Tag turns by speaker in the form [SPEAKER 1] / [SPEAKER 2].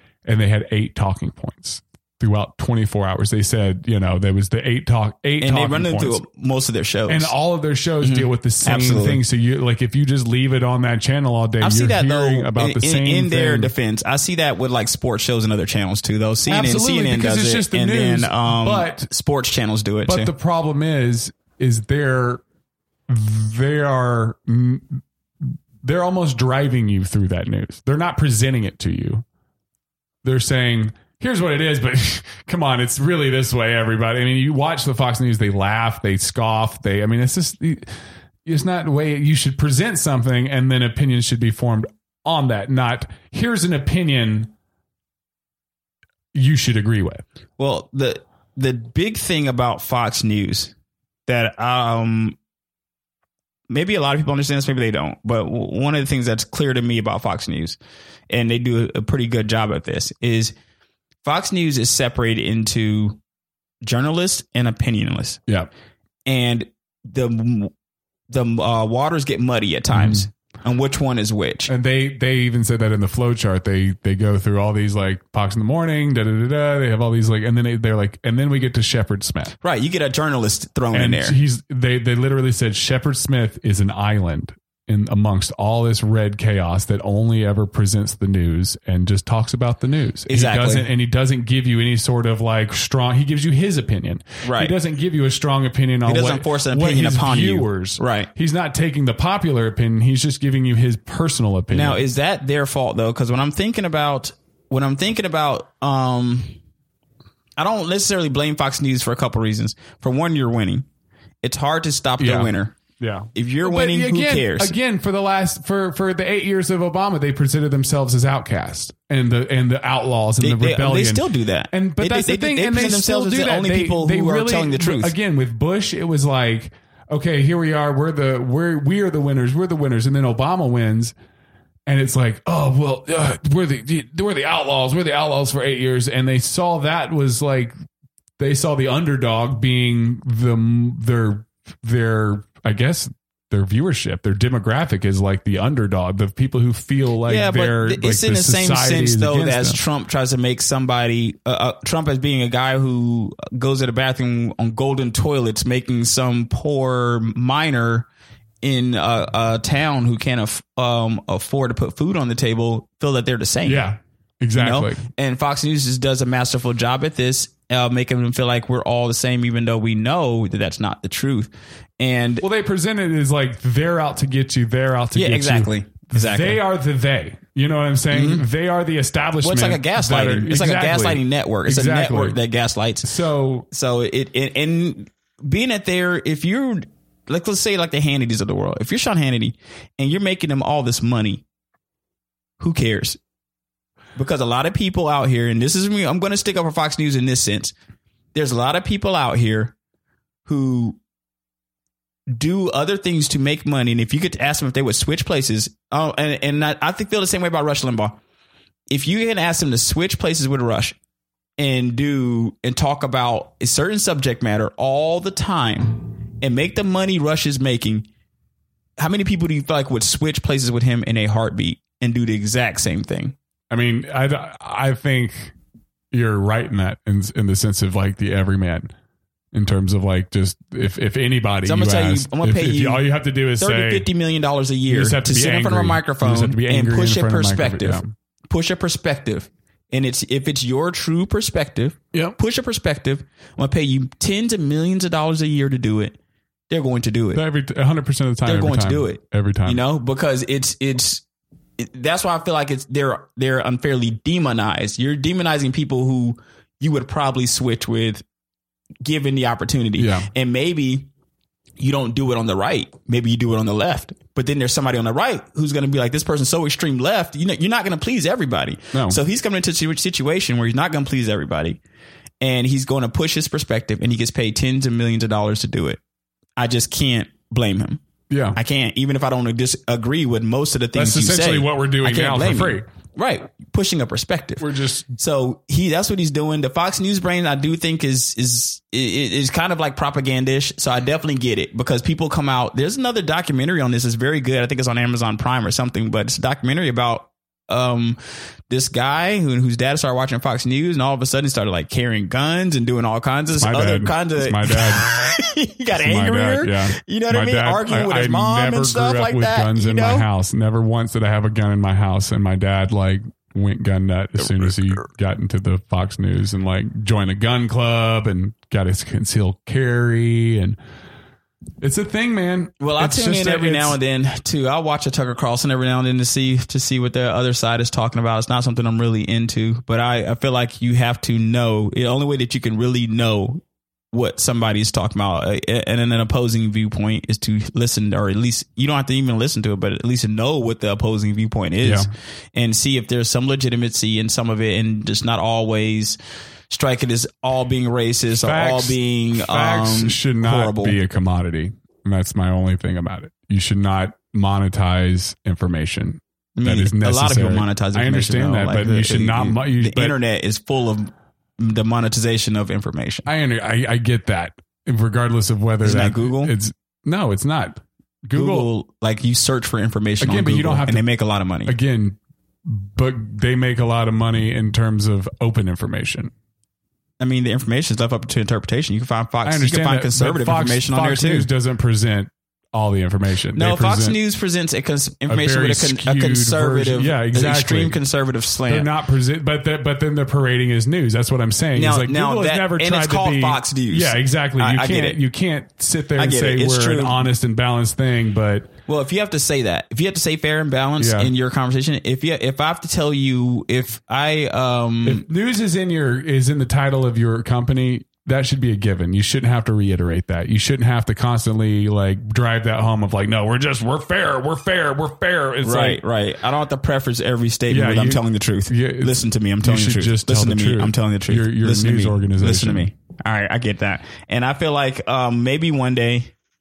[SPEAKER 1] and they had eight talking points throughout 24 hours. They said, you know, there was the eight talk eight
[SPEAKER 2] and they
[SPEAKER 1] talking
[SPEAKER 2] run them
[SPEAKER 1] points.
[SPEAKER 2] through most of their shows.
[SPEAKER 1] and all of their shows deal with the same
[SPEAKER 2] Absolutely.
[SPEAKER 1] thing. So you like if you just leave it on that channel all day,
[SPEAKER 2] I
[SPEAKER 1] you're
[SPEAKER 2] see that
[SPEAKER 1] hearing
[SPEAKER 2] though.
[SPEAKER 1] about
[SPEAKER 2] in,
[SPEAKER 1] the same
[SPEAKER 2] in, in their
[SPEAKER 1] thing.
[SPEAKER 2] defense, I see that with like sports shows and other channels too. Though CNN,
[SPEAKER 1] Absolutely,
[SPEAKER 2] CNN
[SPEAKER 1] because
[SPEAKER 2] does
[SPEAKER 1] it's
[SPEAKER 2] it,
[SPEAKER 1] just the
[SPEAKER 2] and
[SPEAKER 1] news,
[SPEAKER 2] then um,
[SPEAKER 1] but-
[SPEAKER 2] sports channels do it
[SPEAKER 1] But
[SPEAKER 2] too.
[SPEAKER 1] the problem is, is they're they are they're almost driving you through that news. They're not presenting it to you. They're saying, "Here's what it is," but come on, it's really this way, everybody. I mean, you watch the Fox News, they laugh, they scoff, they. I mean, it's just it's not the way you should present something, and then opinions should be formed on that. Not here's an opinion you should agree with.
[SPEAKER 2] well, the the big thing about Fox News that um maybe a lot of people understand this, maybe they don't. But w- one of the things that's clear to me about Fox News, and they do a, a pretty good job at this, is Fox News is separated into journalists and opinionists.
[SPEAKER 1] Yeah.
[SPEAKER 2] and the the uh, waters get muddy at times
[SPEAKER 1] Mm-hmm.
[SPEAKER 2] on which one is which.
[SPEAKER 1] And they they even said that in the flow chart. They they go through all these like Fox in the morning, da da da da. They have all these like, and then they, they're like, and then we get to Shepard Smith,
[SPEAKER 2] Right, you get a journalist thrown in
[SPEAKER 1] and
[SPEAKER 2] there.
[SPEAKER 1] he's they they literally said Shepard Smith is an island in amongst all this red chaos that only ever presents the news and just talks about the news.
[SPEAKER 2] Exactly.
[SPEAKER 1] He doesn't, and he doesn't give you any sort of like strong. He gives you his opinion.
[SPEAKER 2] Right.
[SPEAKER 1] He doesn't give you a strong opinion on.
[SPEAKER 2] He doesn't
[SPEAKER 1] what,
[SPEAKER 2] force an
[SPEAKER 1] what
[SPEAKER 2] opinion
[SPEAKER 1] his
[SPEAKER 2] upon you.
[SPEAKER 1] viewers.
[SPEAKER 2] Right.
[SPEAKER 1] He's not taking the popular opinion. He's just giving you his personal opinion.
[SPEAKER 2] Now, is that their fault though? Because when I'm thinking about when I'm thinking about, um, I don't necessarily blame Fox News for a couple reasons. For one, you're winning. It's hard to stop
[SPEAKER 1] Yeah.
[SPEAKER 2] the winner.
[SPEAKER 1] yeah.
[SPEAKER 2] If you're
[SPEAKER 1] But
[SPEAKER 2] winning,
[SPEAKER 1] again,
[SPEAKER 2] who cares?
[SPEAKER 1] Again, for the last for for the eight years of Obama, they presented themselves as outcasts and the and the outlaws and
[SPEAKER 2] They-
[SPEAKER 1] the
[SPEAKER 2] they,
[SPEAKER 1] rebellion.
[SPEAKER 2] they still do that.
[SPEAKER 1] And but
[SPEAKER 2] They-
[SPEAKER 1] that's
[SPEAKER 2] they,
[SPEAKER 1] the
[SPEAKER 2] they-
[SPEAKER 1] thing,
[SPEAKER 2] They,
[SPEAKER 1] and they
[SPEAKER 2] present
[SPEAKER 1] still
[SPEAKER 2] themselves
[SPEAKER 1] do
[SPEAKER 2] as the
[SPEAKER 1] that.
[SPEAKER 2] only
[SPEAKER 1] They-
[SPEAKER 2] people
[SPEAKER 1] they
[SPEAKER 2] who are
[SPEAKER 1] really-
[SPEAKER 2] telling the truth.
[SPEAKER 1] Again, with Bush, it was like, okay, here we are. We're the we're we are the winners. We're the winners, and then Obama wins. and it's like, oh well, uh, we're the we're the outlaws. We're the outlaws for eight years, and they saw that was like they saw the underdog being the their their I guess their viewership, their demographic is like the underdog, the people who feel like
[SPEAKER 2] yeah,
[SPEAKER 1] they're
[SPEAKER 2] but th- it's
[SPEAKER 1] like
[SPEAKER 2] in
[SPEAKER 1] the
[SPEAKER 2] the same
[SPEAKER 1] society
[SPEAKER 2] sense
[SPEAKER 1] is
[SPEAKER 2] though
[SPEAKER 1] against
[SPEAKER 2] that as
[SPEAKER 1] them.
[SPEAKER 2] Trump tries to make somebody uh, uh, Trump as being a guy who goes to the bathroom on golden toilets, making some poor miner in a, a town who can't aff- um, afford to put food on the table feel that they're the same.
[SPEAKER 1] yeah,
[SPEAKER 2] you know?
[SPEAKER 1] exactly.
[SPEAKER 2] And Fox News just does a masterful job at this, uh, making them feel like we're all the same, even though we know that that's not the truth. And
[SPEAKER 1] Well, they present it as like they're out to get you, they're out to
[SPEAKER 2] yeah,
[SPEAKER 1] get you.
[SPEAKER 2] exactly, exactly. Mm-hmm.
[SPEAKER 1] They are the they. You know what I'm saying? They are the establishment.
[SPEAKER 2] well, it's like a
[SPEAKER 1] that are-
[SPEAKER 2] gaslighting. It's like a
[SPEAKER 1] Exactly.
[SPEAKER 2] gaslighting network. It's
[SPEAKER 1] Exactly.
[SPEAKER 2] a network that gaslights.
[SPEAKER 1] So
[SPEAKER 2] So it, it and being at there, if you're like let's say like the Hannity's of the world, if you're Sean Hannity and you're making them all this money, who cares? Because a lot of people out here, and this is me, I'm going to stick up for Fox News in this sense. There's a lot of people out here who do other things to make money, and if you could ask them if they would switch places, oh, and and I, I think feel the same way about Rush Limbaugh. If you can ask them to switch places with Rush, and do and talk about a certain subject matter all the time and make the money Rush is making, how many people do you feel like would switch places with him in a heartbeat and do the exact same thing?
[SPEAKER 1] I mean, I I think you're right in that in in the sense of like the everyman. In terms of like just if if anybody
[SPEAKER 2] So I'm gonna
[SPEAKER 1] you
[SPEAKER 2] tell you-
[SPEAKER 1] ask,
[SPEAKER 2] I'm gonna
[SPEAKER 1] if-
[SPEAKER 2] pay
[SPEAKER 1] if
[SPEAKER 2] you
[SPEAKER 1] all you have to do is
[SPEAKER 2] 30,
[SPEAKER 1] say
[SPEAKER 2] 50 million dollars a
[SPEAKER 1] you
[SPEAKER 2] year
[SPEAKER 1] just have to,
[SPEAKER 2] to
[SPEAKER 1] be
[SPEAKER 2] sit in front
[SPEAKER 1] angry.
[SPEAKER 2] of a
[SPEAKER 1] You just have
[SPEAKER 2] microphone
[SPEAKER 1] to be
[SPEAKER 2] and
[SPEAKER 1] angry in
[SPEAKER 2] push a
[SPEAKER 1] front of a microphone,
[SPEAKER 2] perspective. Push a perspective. And it's if it's your true perspective,
[SPEAKER 1] Yeah. Yep.
[SPEAKER 2] push a perspective. I'm gonna pay you tens of millions of dollars a year to do it. They're going to do it.
[SPEAKER 1] Every 100 percent of the time,
[SPEAKER 2] They're
[SPEAKER 1] every
[SPEAKER 2] going to
[SPEAKER 1] time.
[SPEAKER 2] do it.
[SPEAKER 1] every time.
[SPEAKER 2] you know because it's it's it, that's why i feel like it's they're they're unfairly demonized you're demonizing people who you would probably switch with given the opportunity
[SPEAKER 1] Yeah.
[SPEAKER 2] and maybe you don't do it on the right maybe you do it on the left but then there's somebody on the right who's going to be like this person's so extreme left you know you're not going to please everybody
[SPEAKER 1] No.
[SPEAKER 2] so he's coming into a situ- situation where he's not going to please everybody and he's going to push his perspective and he gets paid tens of millions of dollars to do it i just can't blame him
[SPEAKER 1] yeah,
[SPEAKER 2] I can't, even if I don't disagree with most of the things
[SPEAKER 1] that's
[SPEAKER 2] you
[SPEAKER 1] essentially
[SPEAKER 2] say.
[SPEAKER 1] what we're
[SPEAKER 2] I
[SPEAKER 1] doing
[SPEAKER 2] can't
[SPEAKER 1] now for
[SPEAKER 2] blame
[SPEAKER 1] free.
[SPEAKER 2] you. Right, pushing a perspective.
[SPEAKER 1] We're just
[SPEAKER 2] so he, that's what he's doing. The Fox News brain, I do think is is i- i- is kind of like propagandish. So I definitely get it because people come out. There's another documentary on this. It's very good. I think it's on Amazon Prime or something. But it's a documentary about um this guy who, whose dad started watching Fox News and all of a sudden started like carrying guns and doing all kinds of
[SPEAKER 1] my
[SPEAKER 2] other
[SPEAKER 1] dad.
[SPEAKER 2] kinds
[SPEAKER 1] It's
[SPEAKER 2] of.
[SPEAKER 1] my dad.
[SPEAKER 2] he got
[SPEAKER 1] It's my dad,
[SPEAKER 2] angrier.
[SPEAKER 1] yeah.
[SPEAKER 2] You know what I
[SPEAKER 1] My
[SPEAKER 2] mean?
[SPEAKER 1] dad-
[SPEAKER 2] Arguing with
[SPEAKER 1] I-
[SPEAKER 2] his
[SPEAKER 1] I
[SPEAKER 2] mom
[SPEAKER 1] never
[SPEAKER 2] and stuff
[SPEAKER 1] grew up
[SPEAKER 2] like
[SPEAKER 1] with
[SPEAKER 2] that.
[SPEAKER 1] Guns
[SPEAKER 2] you
[SPEAKER 1] in
[SPEAKER 2] know?
[SPEAKER 1] my house. Never once did I have a gun in my house, and my dad like went gun nut as soon as he got into the Fox News and like joined a gun club and got his concealed carry and. It's a thing, man.
[SPEAKER 2] Well, I
[SPEAKER 1] It's
[SPEAKER 2] tune
[SPEAKER 1] just
[SPEAKER 2] in
[SPEAKER 1] a-
[SPEAKER 2] every
[SPEAKER 1] it's-
[SPEAKER 2] now and then too. I'll watch a Tucker Carlson every now and then to see to see what the other side is talking about. It's not something I'm really into, but I, I feel like you have to know the only way that you can really know what somebody's talking about uh, and in an opposing viewpoint is to listen or at least you don't have to even listen to it but at least know what the opposing viewpoint is
[SPEAKER 1] Yeah.
[SPEAKER 2] and see if there's some legitimacy in some of it and just not always strike it as all being racist or all
[SPEAKER 1] Facts-
[SPEAKER 2] being
[SPEAKER 1] facts
[SPEAKER 2] um,
[SPEAKER 1] should not
[SPEAKER 2] horrible.
[SPEAKER 1] be a commodity. And that's my only thing about it. You should not monetize information.
[SPEAKER 2] I
[SPEAKER 1] that
[SPEAKER 2] mean,
[SPEAKER 1] is
[SPEAKER 2] A lot of
[SPEAKER 1] necessary.
[SPEAKER 2] people monetize.
[SPEAKER 1] I
[SPEAKER 2] information,
[SPEAKER 1] understand
[SPEAKER 2] though. uh,
[SPEAKER 1] that, but you should not mo- you-
[SPEAKER 2] the
[SPEAKER 1] but-
[SPEAKER 2] internet is full of the monetization of information.
[SPEAKER 1] I under, I, I get that, regardless of whether
[SPEAKER 2] Isn't that
[SPEAKER 1] that-
[SPEAKER 2] Google?
[SPEAKER 1] It's no, it's not Google,
[SPEAKER 2] like you search for information
[SPEAKER 1] Again,
[SPEAKER 2] on
[SPEAKER 1] but you
[SPEAKER 2] Google,
[SPEAKER 1] don't have
[SPEAKER 2] and
[SPEAKER 1] to-
[SPEAKER 2] they make a lot of money.
[SPEAKER 1] again, but they make a lot of money in terms of open information.
[SPEAKER 2] I mean, the information is left up to interpretation. You can find
[SPEAKER 1] I
[SPEAKER 2] Fox. You
[SPEAKER 1] understand
[SPEAKER 2] can find
[SPEAKER 1] that,
[SPEAKER 2] conservative
[SPEAKER 1] but Fox,
[SPEAKER 2] information on
[SPEAKER 1] Fox
[SPEAKER 2] there
[SPEAKER 1] News
[SPEAKER 2] too.
[SPEAKER 1] doesn't present all the information.
[SPEAKER 2] No,
[SPEAKER 1] They
[SPEAKER 2] Fox
[SPEAKER 1] present-
[SPEAKER 2] News presents a cons- information
[SPEAKER 1] very
[SPEAKER 2] with a, con- a
[SPEAKER 1] skewed
[SPEAKER 2] conservative,
[SPEAKER 1] version. Yeah,
[SPEAKER 2] an
[SPEAKER 1] exactly.
[SPEAKER 2] extreme conservative
[SPEAKER 1] They're
[SPEAKER 2] slant.
[SPEAKER 1] not present, but the, but then they're parading as news. That's what I'm saying.
[SPEAKER 2] Now-
[SPEAKER 1] it's like
[SPEAKER 2] now
[SPEAKER 1] Google
[SPEAKER 2] that-
[SPEAKER 1] has never
[SPEAKER 2] and it's
[SPEAKER 1] tried to
[SPEAKER 2] called
[SPEAKER 1] be
[SPEAKER 2] Fox News.
[SPEAKER 1] Yeah, exactly. You
[SPEAKER 2] I- I
[SPEAKER 1] can't
[SPEAKER 2] get it.
[SPEAKER 1] you can't sit there
[SPEAKER 2] I
[SPEAKER 1] and
[SPEAKER 2] get
[SPEAKER 1] say
[SPEAKER 2] it. It's
[SPEAKER 1] we're
[SPEAKER 2] true.
[SPEAKER 1] an honest and balanced thing, but
[SPEAKER 2] Well, if you have to say that, if you have to say fair and balanced
[SPEAKER 1] Yeah.
[SPEAKER 2] in your conversation, if you if I have to tell you if I um
[SPEAKER 1] If news is in your is in the title of your company, that should be a given. You shouldn't have to reiterate that. You shouldn't have to constantly like drive that home of like, no, we're just we're fair, we're fair, we're fair. It's
[SPEAKER 2] Right,
[SPEAKER 1] like
[SPEAKER 2] right. I don't have to preface every statement
[SPEAKER 1] Yeah,
[SPEAKER 2] with I'm
[SPEAKER 1] you-
[SPEAKER 2] telling the truth.
[SPEAKER 1] yeah, it's-
[SPEAKER 2] Listen to me, I'm telling you the
[SPEAKER 1] should
[SPEAKER 2] truth.
[SPEAKER 1] just tell
[SPEAKER 2] Listen
[SPEAKER 1] the
[SPEAKER 2] to me,
[SPEAKER 1] truth.
[SPEAKER 2] I'm telling the truth.
[SPEAKER 1] You're- you're a
[SPEAKER 2] Listen
[SPEAKER 1] news
[SPEAKER 2] to me.
[SPEAKER 1] organization.
[SPEAKER 2] Listen to me. All right, I get that. And I feel like um, maybe one day